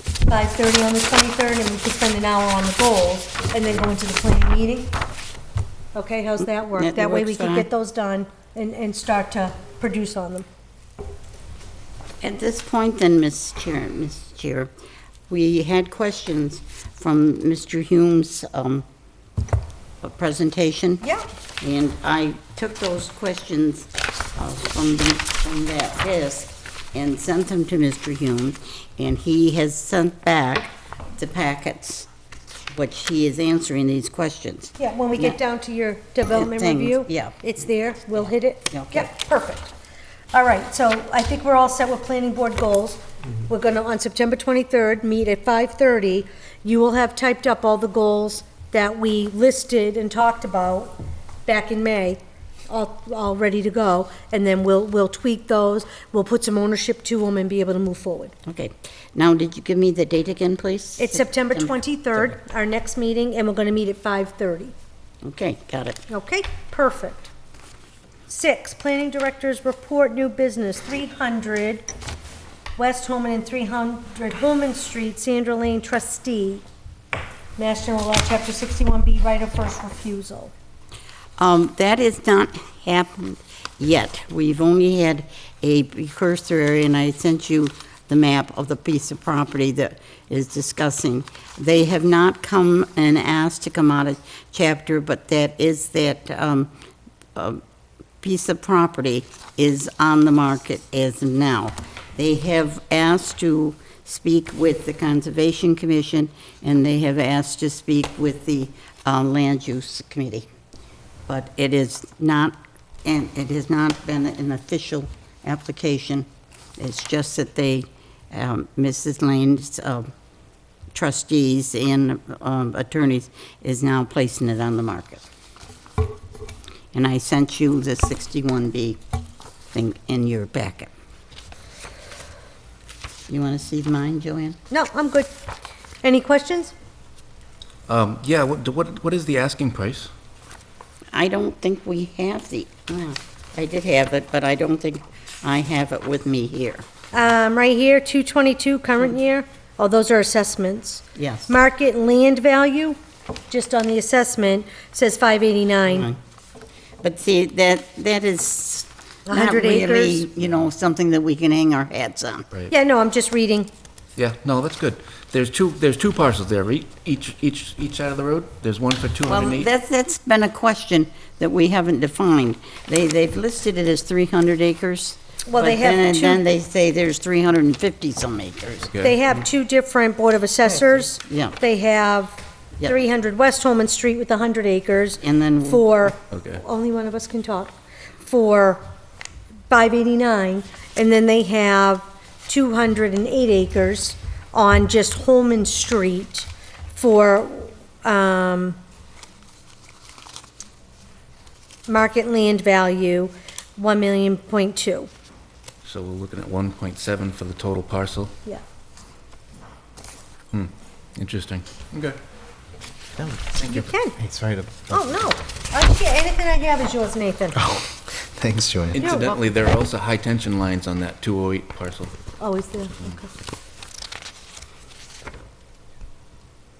5:30 on the 23rd, and we could spend an hour on the goals, and then go into the planning meeting? Okay, how's that Yeah, work? that That way we works can fine. get those done and, and start to produce on them. At this point then, Ms. Chair, Ms. Chair, we had questions from Mr. Hume's um, uh, presentation. Yeah. And I took those questions uh, from the, from that desk and sent them to Mr. Hume, and he has sent back the packets, which he is answering these questions. Yeah, when we get down to your development Things, review. yeah. It's there, we'll hit it. Okay. Yep, perfect. All right, so I think we're all set with planning board goals. We're gonna, on September 23rd, meet at 5:30. You will have typed up all the goals that we listed and talked about back in May, all, all ready to go. And then we'll, we'll tweak those, we'll put some ownership to them and be able to move forward. Okay. Now, did you give me the date again, please? It's September 23rd, our next meeting, and we're gonna meet at 5:30. Okay, got it. Okay, perfect. Six, planning directors report new business, 300 West Holman and 300 Holman Street, Sandra Lane trustee, Mass General Law, Chapter 61B, right of first refusal. Um, that has not happened yet. We've only had a precursory, and I sent you the map of the piece of property that is discussing. They have not come and asked to come out of chapter, but that is that, um, uh, piece of property is on the market as of now. They have asked to speak with the Conservation Commission, and they have asked to speak with the, uh, Land Use Committee but it is not, and it has not been an official application. It's just that they, um, Mrs. Lane's um, trustees and um, attorneys is now placing it on the market. And I sent you the 61B thing in your packet. You want to see mine, Joanne? No, I'm good. Any questions? Um, yeah, what, what, what is the asking price? I don't think we have the, well, I did have it, but I don't think I have it with me here. Um, right here, 222 current year, oh, those are assessments. Yes. Market land value, just on the assessment, says Mm. 589. But see, that, that is A not hundred really, acres. you know, something that we can hang our hats on. Right. Yeah, no, I'm just reading. Yeah, no, that's good. There's two, there's two parcels there, right? Each, each, each side of the road? There's one for two Well, hundred and eight? that's, that's been a question that we haven't defined. They, they've listed it as 300 acres. Well, they but have then- two- Then they say there's 350 some acres. They have two different Board of Assessors. Yeah. They have Yeah. 300 West Holman Street with 100 acres. And then- For, Okay. only one of us can talk, for 589. And then they have 208 acres on just Holman Street for um, market land value, 1 million point two. So we're looking at one point seven for the total parcel. Yeah. Interesting. Okay. No, You can. sorry to. Oh, no. I can't, anything I have is yours, Nathan. Oh. Thanks, Joanne. Incidentally, there are also high tension lines on that two oh eight parcel. Oh, is there? Okay.